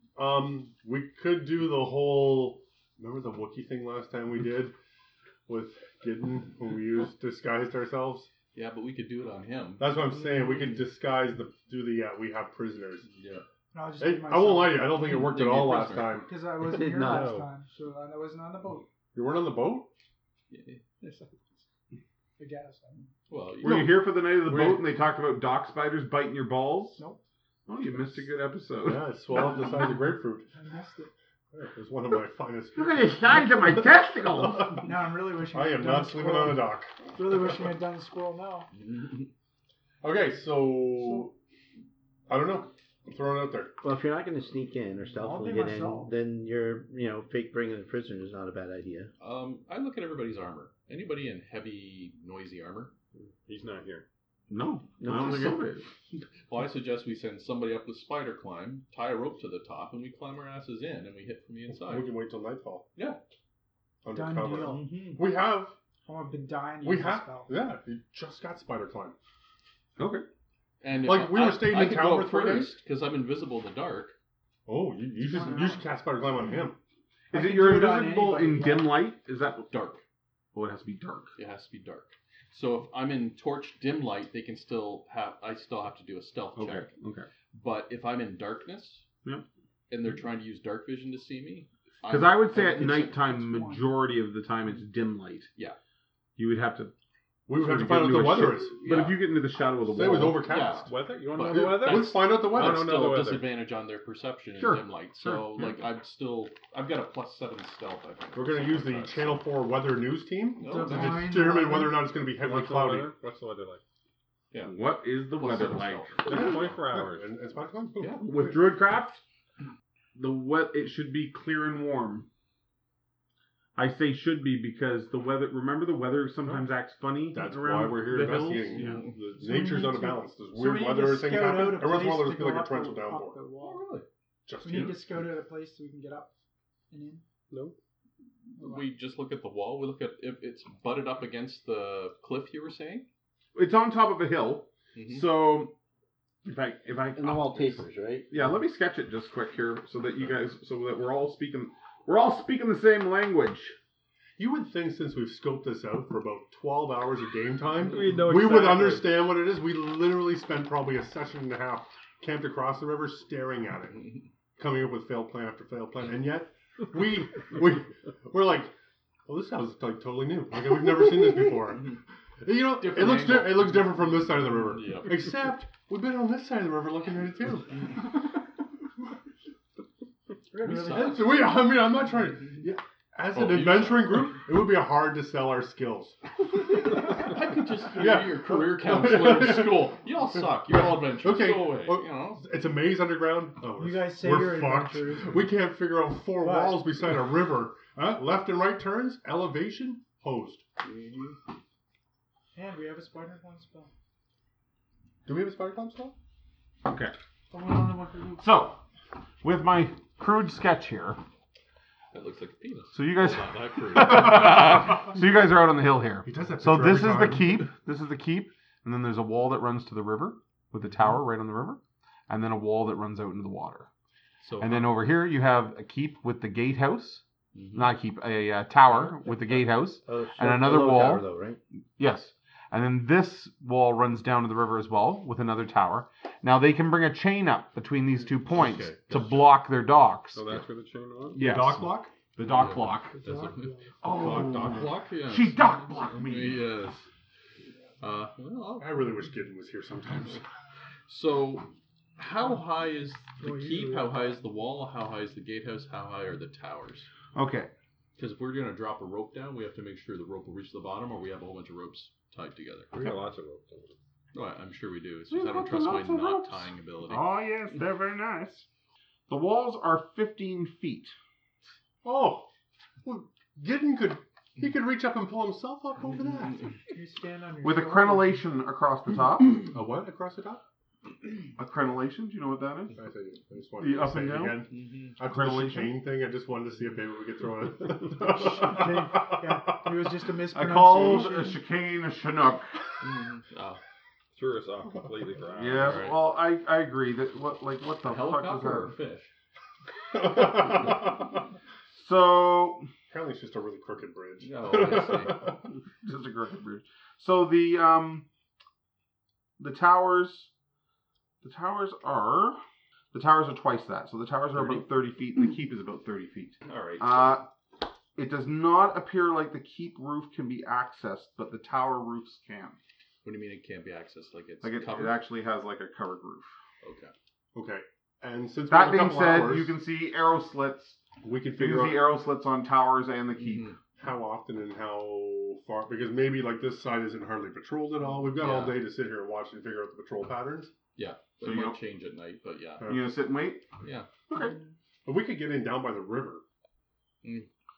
Um, we could do the whole. Remember the Wookiee thing last time we did with Gideon, who we used disguised ourselves. yeah, but we could do it on him. That's what I'm saying. We could disguise the do the uh, we have prisoners. yeah. And I'll just Hey, be I myself won't lie to you. I don't think it worked at all last time. because I wasn't did here not. last time, so I wasn't on the boat. You weren't on the boat. yeah. Yes, I I guess. I mean, Well, you Were you here for the night of the We're- boat and they talked about dock spiders biting your balls? Nope. Oh, you missed a good episode. Yeah, I swallowed the size of grapefruit. I missed it. It was one of my finest. Look at the size of my testicles. Now I'm really wishing. I I'd am done not the sleeping squirrel. on a dock. Really wishing I'd done the squirrel now. Okay, so I don't know. I'm throwing it out there. Well, if you're not going to sneak in or stealthily be get myself. in, then you're, you know, fake bringing the prisoner is not a bad idea. um, I look at everybody's armor. Anybody in heavy, noisy armor? He's not here. No, No, I don't it's think it is. Well, I suggest we send somebody up with spider climb, tie a rope to the top, and we climb our asses in, and we hit from the We inside. can wait till nightfall. Yeah. Done Undercover. deal. Oh, Mhm. We have. I've been dying to Mm-hmm. We use this have. spell. Yeah, you just got spider climb. And if Like, we I- were staying I in could town go for up three days. first because I'm invisible in the dark. Oh, you, you just Why not? you just cast spider climb on him. I Is it can you're do it on invisible anybody, in yeah. dim light? Is that? Dark. Oh, it has to be dark. It has to be dark. So if I'm in torch dim light, they can still have. I still have to do a stealth Okay. check. Okay. But if I'm in darkness, Yeah. and they're trying to use dark vision to see me, Because I'm- I would say I'm at considered- nighttime, it's one. majority of the time it's dim light. Yeah. You would have to. We would sort have to of get find out into the a weather shade. is. But if Yeah. you get into the shadow of the It wall, was overcast. Weather? You want to But- know the weather? Let's find out the But weather. I it's don't know still the a weather. disadvantage on their perception Sure. in dim light. Sure. So Yeah. like I'm still I've got a plus seven stealth. I think. We're going to use Something the like that. Channel Four weather news team No, to that's- Divine determine weather. whether or not it's going to be heavily What's the cloudy. weather? What's the weather like? what is the plus weather seven like? stealth. It's 24 Yeah, hours. And, and spider climb. Boom. Yeah. With Druidcraft, the wet it should be clear and warm. I say should be because the weather. Remember, the weather sometimes acts funny. That's around why we're here the hills? investigating. hills, yeah. The So we nature's need to- unbalanced. There's So we weird need weather to things scout out happen. a Every once in a place while, there's to gonna be like go a up the- torrential up downpour. the wall. Oh really? Just We need here. to scout out a place so we can get up and in. No. We just look at the wall. We look at if it's butted up against the cliff. You were saying. It's on top of a hill, Mm-hmm. Mhm. so if I if I And the wall tapers, right? yeah, let me sketch it just quick here so that you guys so that we're all speaking we're all speaking the same language. You would think since we've scoped this out for about 12 hours of game time, We know we would exactly. understand what it is. We literally spent probably a session and a half camped across the river staring at it, coming up with failed plan after failed plan. And yet, we, we, we're like, well, this sounds like totally new. Like, we've never seen this before. You know, it Different looks, di- angle. it looks different from this side of the river. Yep. Except, we've been on this side of the river looking at it too. We Really? suck. So we, I mean, I'm not trying to. Yeah, as Oh, an you adventuring group, it would be hard to sell our skills. I could just be Yeah. your career counselor in school. Y'all suck. You're all adventurous. Okay. Go away. Well- you know. It's a maze underground. Oh, we're- You guys say we're you're fucked. adventurers. We can't figure out four But- walls beside a river. Huh? Left and right turns, elevation, hosed. And we have a spider one spell. Do we have a spider climb spell? Okay. Oh, we don't know what to do. So with my crude sketch here, That looks like a penis. so you guys Not that career. so you guys are out on the hill here. He does that. So picture this is every the time. keep. This is the keep, and then there's a wall that runs to the river with a tower right on the river, and then a wall that runs out into the water. So And then over here you have a keep with the gatehouse, Mhm. not a keep, a uh, tower with the gatehouse. Oh, so And another the low wall. tower, though, right? Yes. And then this wall runs down to the river as well with another tower. Now they can bring a chain up between these two points Okay, to gotcha. block their docks. So that's where the chain was? yes. Dock block. The dock block. Does it- Oh. Doc, doc block? Yes. She doc blocked me. Yes. Uh, well, I really wish Gideon was here sometimes. so, how high is the No, you keep? do. How high is the wall? How high is the gatehouse? How high are the towers? Okay. Because if we're going to drop a rope down, we have to make sure the rope will reach the bottom, or we have a whole bunch of ropes tied together. We got lots of rope. don't we? Well, I- I'm sure we do. It's We've just I don't got trust my lots of knot ropes. tying ability. Oh yes, they're very nice. The walls are 15 feet. Oh, well, Gideon could he could reach up and pull himself up over that. You stand on your with a shoulder. crenellation across the top. A what across the top? Accrenellation? Do you know what that is? I tell you, I just wanted The to up say and it down? again. Mhm. After the Accrenellation? chain thing, I just wanted to see if maybe we could throw it. It was just a I mispronunciation. called a chicane a chinook. Mhm. Oh. Threw us off completely for hours. Yeah, right. well, I, I agree that what like what the fuck A is helicopter or a that? fish? So Apparently, it's just a really crooked bridge. No, I just a great bridge. So the um the towers the towers are the towers are twice that. So the towers are about thirty feet and the keep is about thirty feet. All right. Uh it does not appear like the keep roof can be accessed, but the tower roofs can. what do you mean it can't be accessed? Like it's Like it, covered? it actually has like a covered roof. okay. okay. And since That we have a being couple said, hours, you can see arrow slits. we can You figure can see out arrow slits on towers and the keep. Mhm. how often and how far because maybe like this side isn't hardly patrolled at all. We've got all Yeah. day to sit here and watch and figure out the patrol patterns. So it you might don't- change at night, but yeah. Mm-hmm. You gonna sit and wait? Yeah. Okay. But we could get in down by the river. Mm.